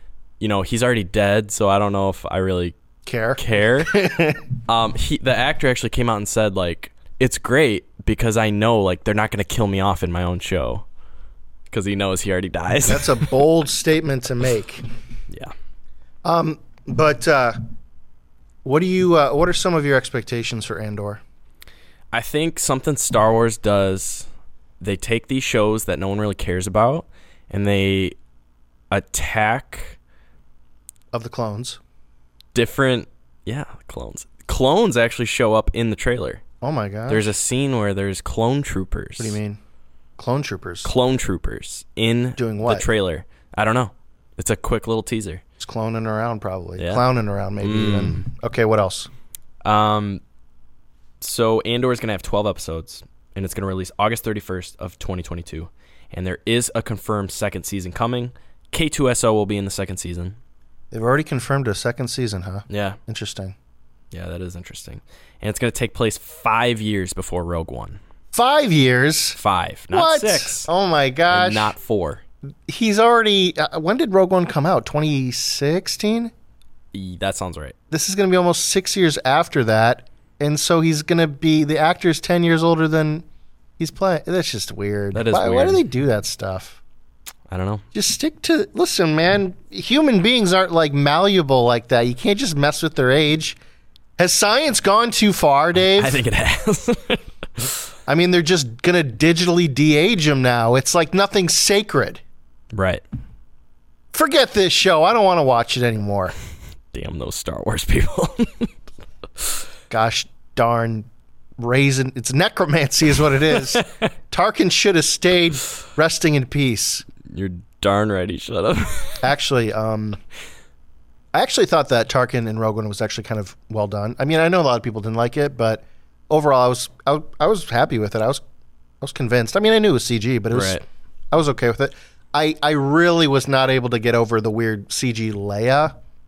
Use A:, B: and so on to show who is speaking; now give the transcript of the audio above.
A: You know, he's already dead, so I don't know if I really
B: care.
A: care. um, he, the actor actually came out and said like, "It's great because I know like they're not gonna kill me off in my own show, because he knows he already dies."
B: That's a bold statement to make.
A: yeah.
B: But uh, what do you? Uh, what are some of your expectations for Andor?
A: I think something Star Wars does, they take these shows that no one really cares about and they attack
B: of the clones.
A: different yeah, clones. Clones actually show up in the trailer.
B: Oh my god!
A: There's a scene where there's clone troopers.
B: what do you mean? Clone troopers.
A: Clone troopers in
B: Doing
A: the
B: what?
A: trailer. I don't know. It's a quick little teaser.
B: it's cloning around, probably.
A: Yeah. Mm.
B: Clowning around, maybe even. Okay, what else?
A: Um so Andor is going to have 12 episodes and it's going to release August 31st of 2022 and there is a confirmed second season coming. K2SO will be in the second season.
B: They've already confirmed a second season, huh?
A: Yeah,
B: Interesting.
A: yeah, that is interesting. And it's going to take place five years before Rogue One.
B: Five years.
A: Five, not
B: what?
A: six,
B: Oh my gosh!
A: not four.
B: He's already. Uh, when did Rogue One come out? 2016.
A: E- That sounds right.
B: This is going to be almost six years after that, and so he's going to be the actor's ten years older than he's playing. That's just weird.
A: That is
B: why, Why do
A: weird.
B: they do that stuff?
A: I don't know.
B: Just stick to listen, man. Human beings aren't like malleable like that. You can't just mess with their age. Has science gone too far, Dave?
A: I
B: I,
A: think it has.
B: mean, they're just gonna digitally de-age them now. It's like nothing sacred.
A: right.
B: Forget this show. I don't want to watch it anymore.
A: Damn those Star Wars people.
B: Gosh darn raisin! It's necromancy, is what it is. Tarkin should have stayed resting in peace.
A: You're darn right. He shut up.
B: Actually, um, I actually thought that Tarkin and Rogue One was actually kind of well done. I mean, I know a lot of people didn't like it, but overall, I was I, I was happy with it. I was I was convinced. I mean, I knew it was CG, but it was
A: Right.
B: I was okay with it. I I really was not able to get over the weird CG Leia